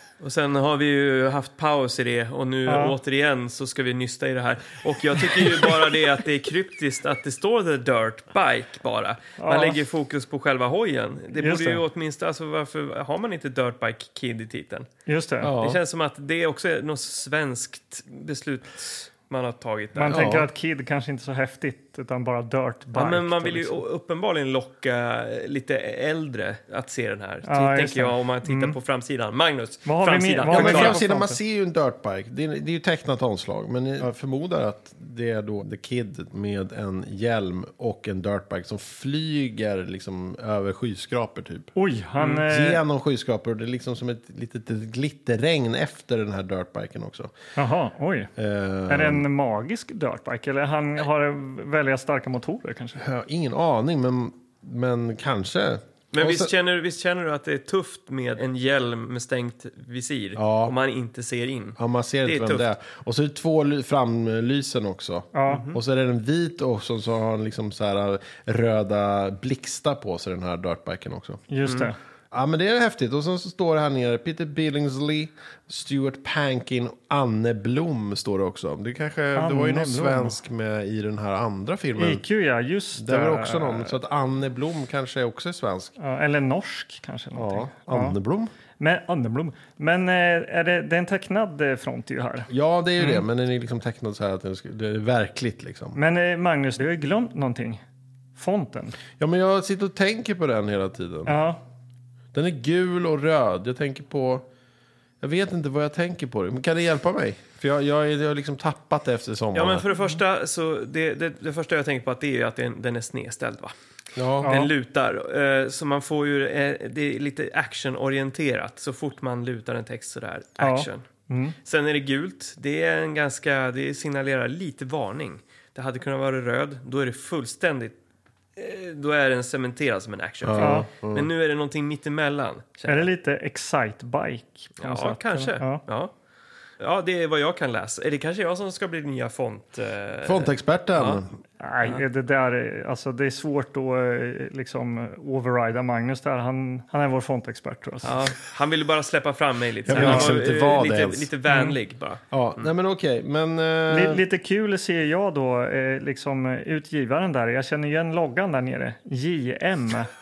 Och sen har vi ju haft paus i det och nu Ja. återigen så ska vi nysta i det här. Och jag tycker ju bara det att det är kryptiskt att det står The Dirt Bike bara. Man Ja. lägger fokus på själva hojen. Det Just borde ju det. åtminstone, alltså varför har man inte Dirt Bike Kid i titeln? just det. Ja. Det känns som att det också är något svenskt beslut man har tagit där. Man Ja. tänker att Kid kanske inte är så häftigt, utan bara Dirt Bike. Ja, men man då, vill ju liksom. uppenbarligen locka lite äldre att se den här. Ja, Ja, just tänker det. Mm. jag om man tittar på framsidan. Magnus, Vad har vi mer- framsidan. vad Ja, har men Klara framsidan, på man fronten. ser ju en dirtbike. Det är, det är ju tecknat omslag. Men jag förmodar att det är då The Kid med en hjälm och en dirtbike som flyger liksom över skyskrapor typ. Oj, han... Eh, Genom skyskrapor. Det är liksom som ett litet glitterregn efter den här dirtbiken också. jaha, oj. Eh, Är det en magisk dirtbike? Eller han har väldigt starka motorer kanske? Jag har ingen aning, men, men kanske. Men Och visst, sen- känner, visst känner du att det är tufft med en hjälm med stängt visir? Ja. Om man inte ser in. Ja, man ser Det är inte vem tufft. det är. Och så är det två ly- framlysen också. Mm-hmm. Ja. Och så är det en vit och så, äh, så har han liksom så här röda blixtar på sig den här dirtbiken också. Just det. Ja, men det är häftigt. Och sen så står det här nere, Peter Billingsley, Stuart Pankin och Anne Blom står det också. Det, kanske, det var ju någon Anne Blom. svensk med i den här andra filmen. IQ, ja. Just Det var det också någon, så att Anne Blom kanske också är svensk. Ja, Eller norsk kanske. Ja, någonting. Anne Blom. Men, Andeblom. Men eh, är det, det är en tecknad eh, front ju här. Ja, det är ju det, men den är liksom tecknad så här att den ska- det är verkligt liksom. Men eh, Magnus, du har ju glömt någonting. Fonten. Ja, men jag sitter och tänker på den hela tiden. Ja. Den är gul och röd. Jag tänker på... Jag vet inte vad jag tänker på. Men kan det hjälpa mig? För jag, jag, jag har liksom tappat det efter sommaren. Ja, men för det första så det, det, det första jag tänker på att det är ju att den, den är snedställd va? ja. Den lutar. Eh, Så man får ju, eh, det är lite actionorienterat så fort man lutar en text sådär. Ja. Action. Mm. Sen är det gult. Det är en ganska, det signalerar lite varning. Det hade kunnat vara röd. Då är det fullständigt, eh, då är den cementerad som en actionfilm. Ja. Men nu är det någonting mittemellan. Är det lite excitebike? på något Ja, sätt? kanske. Ja. Ja. Ja. det är vad jag kan läsa. Är det kanske jag som ska bli nya font... Eh, Fontexperten. Nej, det där är, alltså det är svårt att eh, liksom overrida Magnus där. Han, han är vår fontexpert tror jag. Ja, han ville bara släppa fram mig lite. Jag så här. vill liksom Han var, eh, inte vara det lite, ens. Mm. lite vänlig bara. Ja, nej men okej. Men... eh, Li- Lite kul ser jag då, eh, liksom eh, utgivaren där. Jag känner igen loggan där nere. JM.